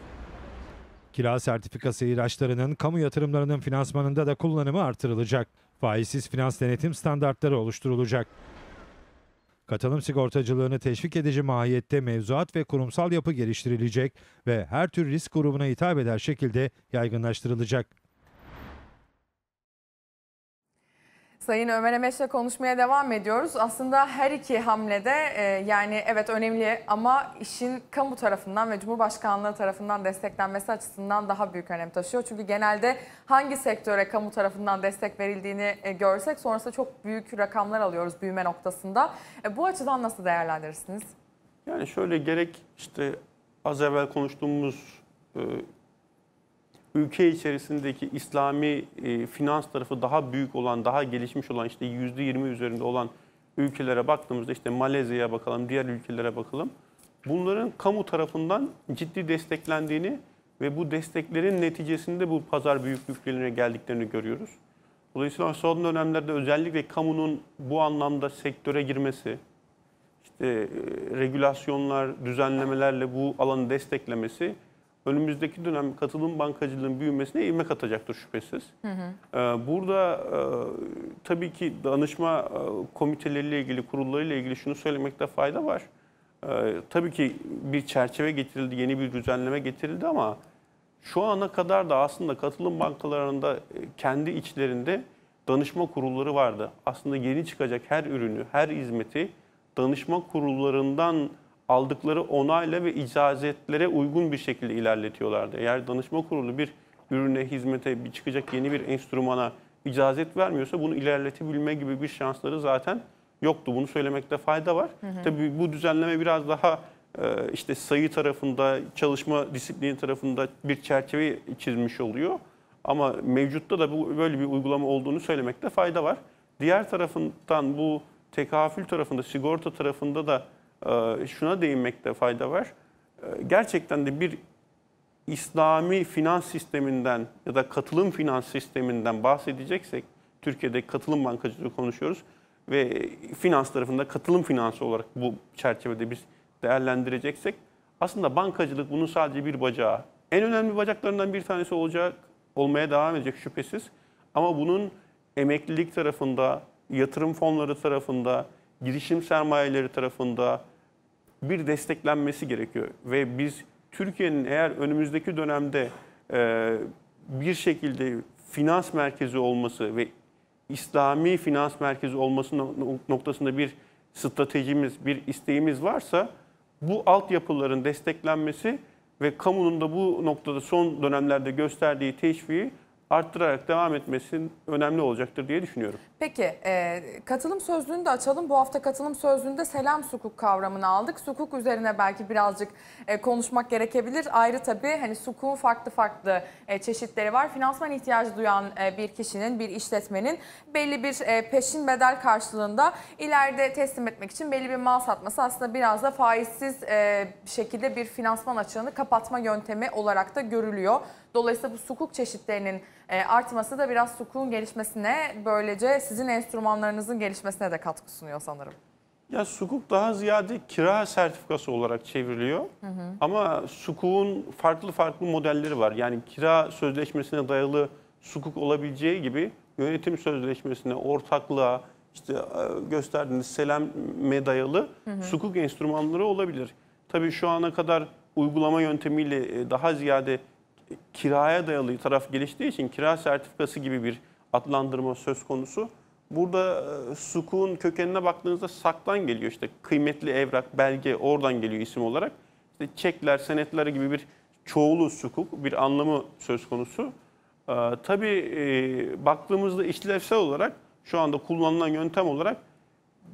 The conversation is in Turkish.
Kira sertifikası ilaçlarının kamu yatırımlarının finansmanında da kullanımı artırılacak. Faizsiz finans denetim standartları oluşturulacak. Katılım sigortacılığını teşvik edici mahiyette mevzuat ve kurumsal yapı geliştirilecek ve her tür risk grubuna hitap eder şekilde yaygınlaştırılacak. Sayın Ömer Emeş'le konuşmaya devam ediyoruz. Aslında her iki hamlede e, yani evet önemli ama işin kamu tarafından ve Cumhurbaşkanlığı tarafından desteklenmesi açısından daha büyük önem taşıyor. Çünkü genelde hangi sektöre kamu tarafından destek verildiğini e, görsek sonrasında çok büyük rakamlar alıyoruz büyüme noktasında. E, bu açıdan nasıl değerlendirirsiniz? Yani şöyle gerek işte az evvel konuştuğumuz e, ülke içerisindeki İslami e, finans tarafı daha büyük olan, daha gelişmiş olan işte %20 üzerinde olan ülkelere baktığımızda işte Malezya'ya bakalım, diğer ülkelere bakalım. Bunların kamu tarafından ciddi desteklendiğini ve bu desteklerin neticesinde bu pazar büyüklüklerine geldiklerini görüyoruz. Dolayısıyla son dönemlerde özellikle kamunun bu anlamda sektöre girmesi, işte e, regülasyonlar, düzenlemelerle bu alanı desteklemesi önümüzdeki dönem katılım bankacılığın büyümesine ivme katacaktır şüphesiz. Hı hı. Burada e, tabii ki danışma e, komiteleriyle ilgili, kurullarıyla ilgili şunu söylemekte fayda var. E, tabii ki bir çerçeve getirildi, yeni bir düzenleme getirildi ama şu ana kadar da aslında katılım bankalarında kendi içlerinde danışma kurulları vardı. Aslında yeni çıkacak her ürünü, her hizmeti danışma kurullarından aldıkları onayla ve icazetlere uygun bir şekilde ilerletiyorlardı. Eğer danışma kurulu bir ürüne, hizmete, bir çıkacak yeni bir enstrümana icazet vermiyorsa bunu ilerletebilme gibi bir şansları zaten yoktu. Bunu söylemekte fayda var. Hı hı. Tabii bu düzenleme biraz daha e, işte sayı tarafında, çalışma disiplini tarafında bir çerçeve çizmiş oluyor. Ama mevcutta da bu böyle bir uygulama olduğunu söylemekte fayda var. Diğer tarafından bu tekafül tarafında, sigorta tarafında da şuna değinmekte fayda var. Ee, gerçekten de bir İslami finans sisteminden ya da katılım finans sisteminden bahsedeceksek, Türkiye'de katılım bankacılığı konuşuyoruz ve finans tarafında katılım finansı olarak bu çerçevede biz değerlendireceksek aslında bankacılık bunun sadece bir bacağı. En önemli bacaklarından bir tanesi olacak, olmaya devam edecek şüphesiz. Ama bunun emeklilik tarafında, yatırım fonları tarafında, girişim sermayeleri tarafında bir desteklenmesi gerekiyor. Ve biz Türkiye'nin eğer önümüzdeki dönemde e, bir şekilde finans merkezi olması ve İslami finans merkezi olması noktasında bir stratejimiz, bir isteğimiz varsa bu altyapıların desteklenmesi ve kamunun da bu noktada son dönemlerde gösterdiği teşviği arttırarak devam etmesi önemli olacaktır diye düşünüyorum. Peki e, katılım sözlüğünü de açalım. Bu hafta katılım sözlüğünde selam sukuk kavramını aldık. Sukuk üzerine belki birazcık e, konuşmak gerekebilir. Ayrı tabii hani sukukun farklı farklı e, çeşitleri var. Finansman ihtiyacı duyan e, bir kişinin, bir işletmenin belli bir e, peşin bedel karşılığında ileride teslim etmek için belli bir mal satması aslında biraz da faizsiz e, şekilde bir finansman açığını kapatma yöntemi olarak da görülüyor. Dolayısıyla bu sukuk çeşitlerinin e, artması da biraz sukukun gelişmesine böylece sizin enstrümanlarınızın gelişmesine de katkı sunuyor sanırım. Ya sukuk daha ziyade kira sertifikası olarak çevriliyor. Hı hı. Ama sukukun farklı farklı modelleri var. Yani kira sözleşmesine dayalı sukuk olabileceği gibi yönetim sözleşmesine, ortaklığa, işte e, gösterdiğiniz selame dayalı hı hı. sukuk enstrümanları olabilir. Tabii şu ana kadar uygulama yöntemiyle e, daha ziyade kiraya dayalı taraf geliştiği için kira sertifikası gibi bir adlandırma söz konusu. Burada e, sukun kökenine baktığınızda saktan geliyor işte kıymetli evrak, belge oradan geliyor isim olarak. İşte çekler, senetler gibi bir çoğulu sukuk, bir anlamı söz konusu. Ee, tabii e, baktığımızda işlevsel olarak şu anda kullanılan yöntem olarak